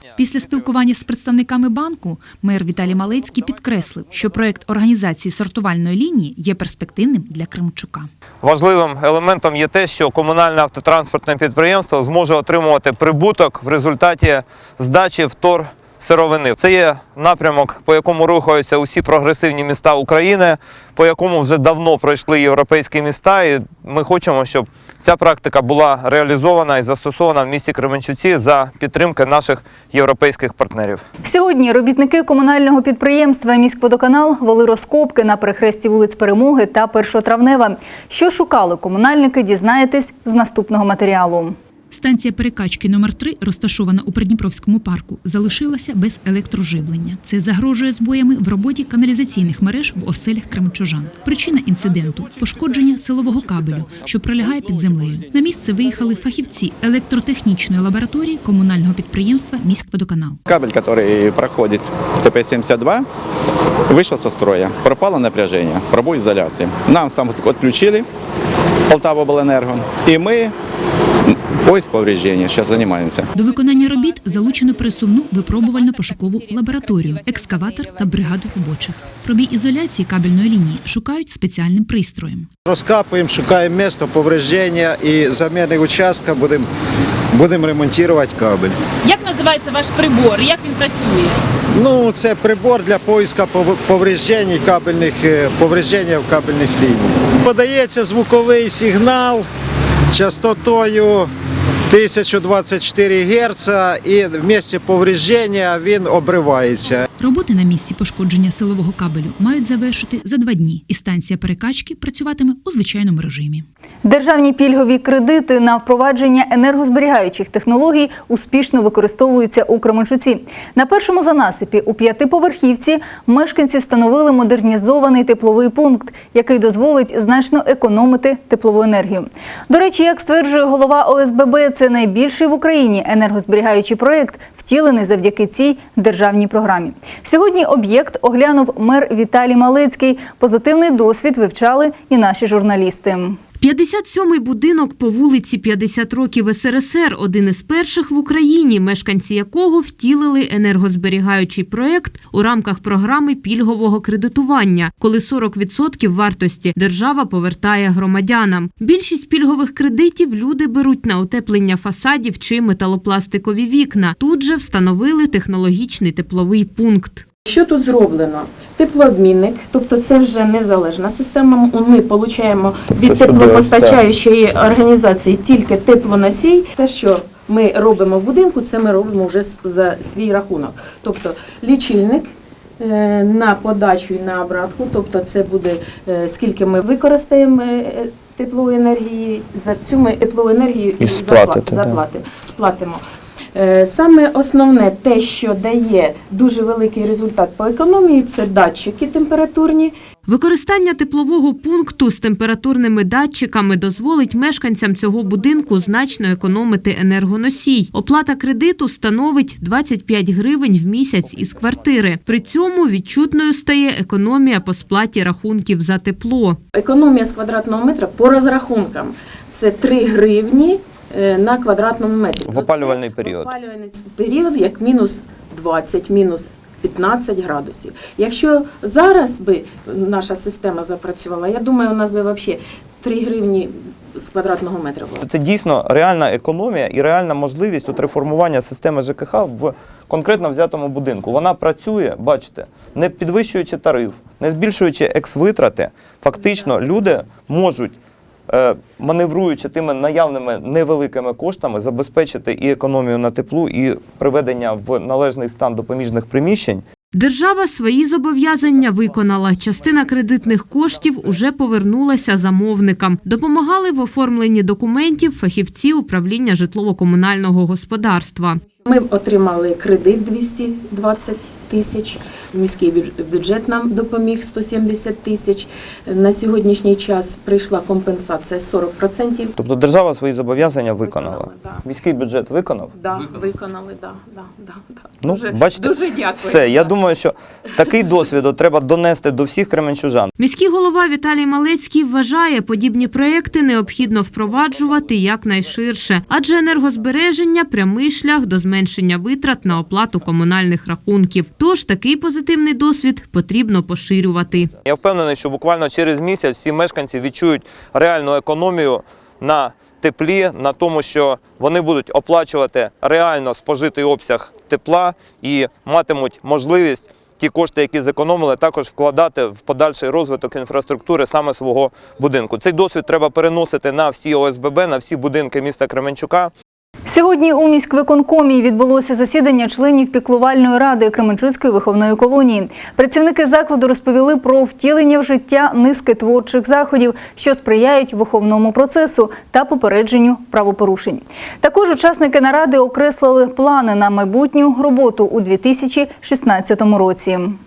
Після спілкування з представниками банку мер Віталій Малецький підкреслив, що проект організації сортувальної лінії є перспективним для Кримчука. Важливим елементом є те, що комунальне автотранспортне підприємство зможе отримувати прибуток в результаті здачі втор сировини. Це є напрямок, по якому рухаються усі прогресивні міста України, по якому вже давно пройшли європейські міста. І ми хочемо, щоб ця практика була реалізована і застосована в місті Кременчуці за підтримки наших європейських партнерів. Сьогодні робітники комунального підприємства «Міськводоканал» вели розкопки на перехресті вулиць Перемоги та Першотравнева. Що шукали комунальники, дізнаєтесь з наступного матеріалу. Станція перекачки номер 3 розташована у Придніпровському парку, залишилася без електроживлення. Це загрожує збоями в роботі каналізаційних мереж в оселях кремчужан. Причина інциденту пошкодження силового кабелю, що пролягає під землею. На місце виїхали фахівці електротехнічної лабораторії комунального підприємства Міськводоканал. Кабель, который проходит ЦП-72, вышел со строя. Пропало напряжение, пробой изоляции. Нам там отключили Полтава Обленерго, и поиск повреждений сейчас занимаемся. До виконання робіт залучено пересувну випробувально-пошукову лабораторію, екскаватор та бригаду робочих. Пробій ізоляції кабельної лінії шукають спеціальним пристроєм. Розкапуємо, шукаємо місце повреждення і заміни участка будемо будемо ремонтувати кабель. Як називається ваш прибор? Як він працює? Ну, це прибор для поиска пов- повреждень кабельних е, повреждення в кабельних ліній. Подається звуковий сигнал частотою 1024 Гц і в місці повреждення він обривається. Роботи на місці пошкодження силового кабелю мають завершити за два дні, і станція перекачки працюватиме у звичайному режимі. Державні пільгові кредити на впровадження енергозберігаючих технологій успішно використовуються у Кременчуці. На першому занасипі у п'ятиповерхівці мешканці встановили модернізований тепловий пункт, який дозволить значно економити теплову енергію. До речі, як стверджує голова ОСББ, це найбільший в Україні енергозберігаючий проєкт, втілений завдяки цій державній програмі. Сьогодні об'єкт оглянув мер Віталій Малецький. Позитивний досвід вивчали і наші журналісти. 57-й будинок по вулиці 50 років СРСР – один із перших в Україні, мешканці якого втілили енергозберігаючий проект у рамках програми пільгового кредитування, коли 40% вартості держава повертає громадянам. Більшість пільгових кредитів люди беруть на утеплення фасадів чи металопластикові вікна. Тут же встановили технологічний тепловий пункт. Що тут зроблено? Теплообмінник, тобто це вже незалежна система. Ми отримуємо від теплопостачаючої організації тільки теплоносій. Це що ми робимо в будинку, це ми робимо вже за свій рахунок. Тобто лічильник. е, На подачу і на обратку, тобто це буде е, скільки ми використаємо е, теплової енергії, за цю ми теплову енергію і да. заплатимо. сплатимо. Е, Саме основне те, що дає дуже великий результат по економії, це датчики температурні. Використання теплового пункту з температурними датчиками дозволить мешканцям цього будинку значно економити енергоносій. Оплата кредиту становить 25 гривень в місяць із квартири. При цьому відчутною стає економія по сплаті рахунків за тепло. Економія з квадратного метра по розрахункам це 3 гривні на квадратному метрі. В опалювальний Тобто період. В опалювальний період як мінус 20, мінус 15 градусів. Якщо зараз би наша система запрацювала, я думаю, у нас би взагалі 3 гривні з квадратного метра було. Це дійсно реальна економія і реальна можливість от реформування системи ЖКХ в конкретно взятому будинку. Вона працює, бачите, не підвищуючи тариф, не збільшуючи екс-витрати. Фактично люди можуть. Е, Маневруючи тими наявними невеликими коштами, забезпечити і економію на теплу, і приведення в належний стан допоміжних приміщень, Держава свої зобов'язання виконала. Частина кредитних коштів уже повернулася замовникам. Допомагали в оформленні документів фахівці управління житлово-комунального господарства. Ми отримали кредит 220 тисяч, міський бюдж- бюджет нам допоміг 170 тисяч. На сьогоднішній час прийшла компенсація 40%. тобто держава свої зобов'язання виконала. Виконала, да. Міський бюджет виконав. Да, виконали, да, да, да, да. Ну, дуже, бачите, дуже дякую. Все, я думаю, що такий досвід треба донести до всіх кременчужан. Міський голова Віталій Малецький вважає, подібні проекти необхідно впроваджувати якнайширше, адже енергозбереження прямий шлях до зменшення витрат на оплату комунальних рахунків. Тож такий позитивний досвід потрібно поширювати. Я впевнений, що буквально через місяць всі мешканці відчують реальну економію на теплі, на тому, що вони будуть оплачувати реально спожитий обсяг тепла і матимуть можливість ті кошти, які зекономили, також вкладати в подальший розвиток інфраструктури саме свого будинку. Цей досвід треба переносити на всі ОСББ, на всі будинки міста Кременчука. Сьогодні у міськвиконкомі відбулося засідання членів піклувальної ради Кременчуцької виховної колонії. Працівники закладу розповіли про втілення в життя низки творчих заходів, що сприяють виховному процесу та попередженню правопорушень. Також учасники наради окреслили плани на майбутню роботу у 2016 році.